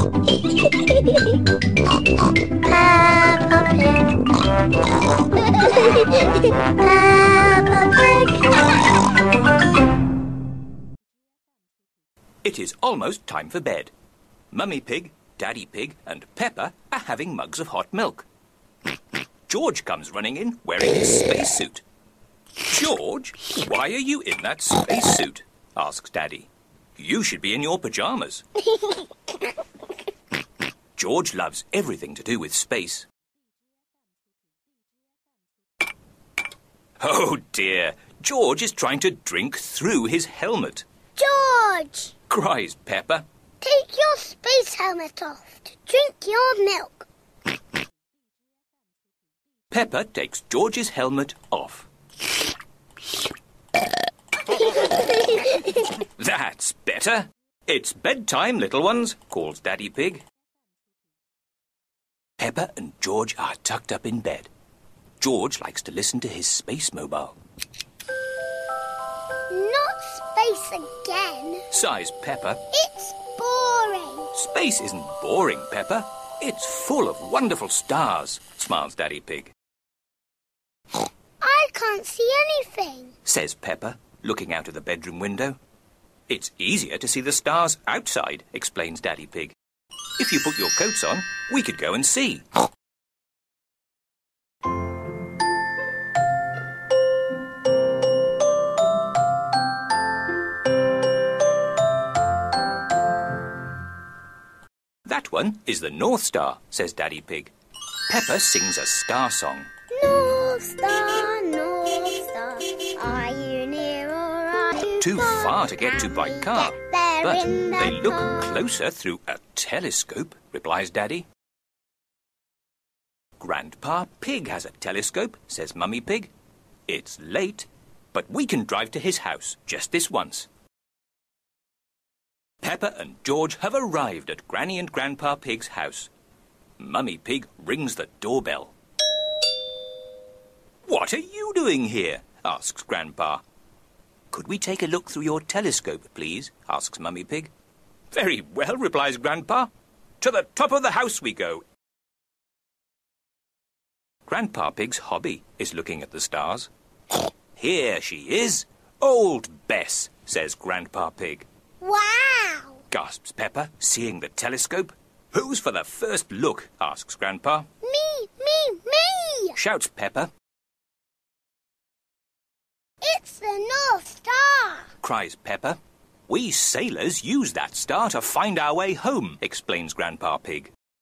It is almost time for bed. Mummy Pig, Daddy Pig, and Peppa are having mugs of hot milk. George comes running in wearing his spacesuit. George, why are you in that spacesuit? asks Daddy. You should be in your pajamas. George loves everything to do with space. Oh dear, George is trying to drink through his helmet, George, cries Peppa. take your space helmet off to drink your milk. Peppa takes George's helmet off. That's better. It's bedtime, little ones, calls Daddy Pig. Peppa and George are tucked up in bed. George likes to listen to his space mobile. Not space again. Sighs Peppa. It's boring. Space isn't boring, Peppa. It's full of wonderful stars, smiles Daddy Pig. I can't see anything. Says Peppa, looking out of the bedroom window. It's easier to see the stars outside, explains Daddy Pig. If you put your coats on, we could go and see. That one is the North Star, says Daddy Pig. Peppa sings a star song. North Star, North Star, are you near or are you Too far to get to by car, But the they look closer through a telescope, replies Daddy. Grandpa Pig has a telescope, says Mummy Pig. It's late, but we can drive to his house just this once. Peppa and George have arrived at Granny and Grandpa Pig's house. Mummy Pig rings the doorbell. What are you doing here? asks Grandpa. Could we take a look through your telescope, please? asks Mummy Pig. Very well, replies Grandpa. To the top of the house we go. Grandpa Pig's hobby is looking at the stars. Here she is. Old Bess, says Grandpa Pig. Wow! Gasps Peppa, seeing the telescope. Who's for the first look? asks Grandpa. Me, me, me! Shouts Peppa, It's the North Star. cries Peppa. We sailors use that star to find our way home, explains Grandpa Pig.